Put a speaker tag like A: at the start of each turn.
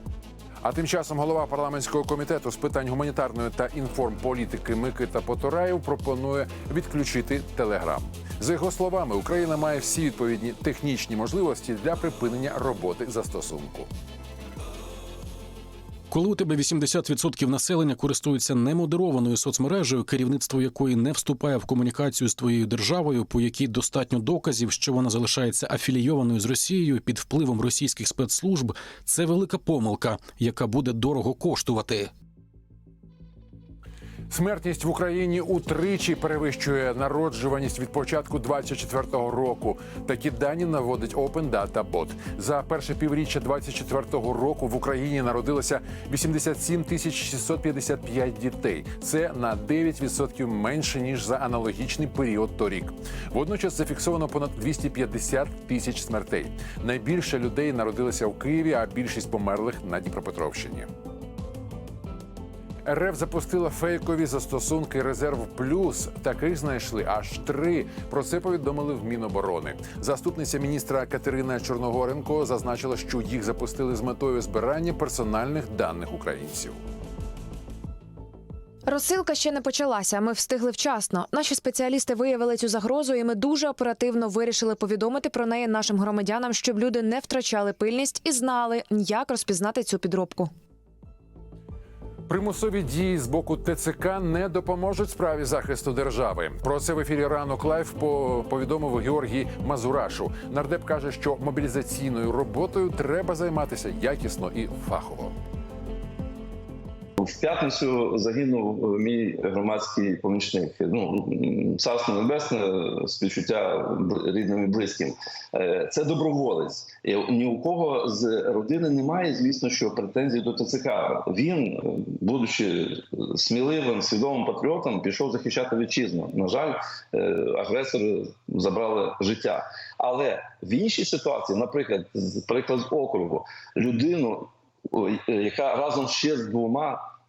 A: А тим часом голова парламентського комітету з питань гуманітарної та інформполітики Микита Потораєв пропонує відключити телеграм. За його словами, Україна має всі відповідні технічні можливості для припинення роботи застосунку.
B: Коли у тебе 80% населення користуються немодерованою соцмережею, керівництво якої не вступає в комунікацію з твоєю державою, по якій достатньо доказів, що вона залишається афілійованою з Росією під впливом російських спецслужб, це велика помилка, яка буде дорого коштувати.
A: Смертність в Україні утричі перевищує народжуваність від початку 24-го року. Такі дані наводить Open Data Bot. За перше півріччя 24-го року в Україні народилося 87 тисяч 655 дітей. Це на 9% менше ніж за аналогічний період торік. Водночас зафіксовано понад 250 тисяч смертей. Найбільше людей народилося в Києві, а більшість померлих на Дніпропетровщині. РФ запустила фейкові застосунки Резерв Плюс. Таких знайшли аж три. Про це повідомили в Міноборони. Заступниця міністра Катерина Чорногоренко зазначила, що їх запустили з метою збирання персональних даних українців.
C: Розсилка ще не почалася. Ми встигли вчасно. Наші спеціалісти виявили цю загрозу, і ми дуже оперативно вирішили повідомити про неї нашим громадянам, щоб люди не втрачали пильність і знали, як розпізнати цю підробку.
A: Примусові дії з боку ТЦК не допоможуть справі захисту держави. Про це в ефірі ранок лайф по- повідомив Георгій Мазурашу. Нардеп каже, що мобілізаційною роботою треба займатися якісно і фахово.
D: В п'ятницю загинув е, мій громадський помічник. Ну царство небесне, співчуття рідним і близьким. Е, Це доброволець. І Ні у кого з родини немає, звісно, що претензій до ТЦК. Він, е, будучи сміливим, свідомим патріотом, пішов захищати вітчизну. На жаль, агресори забрали життя. Але в іншій ситуації, наприклад, приклад з округу, людину, яка разом ще з двома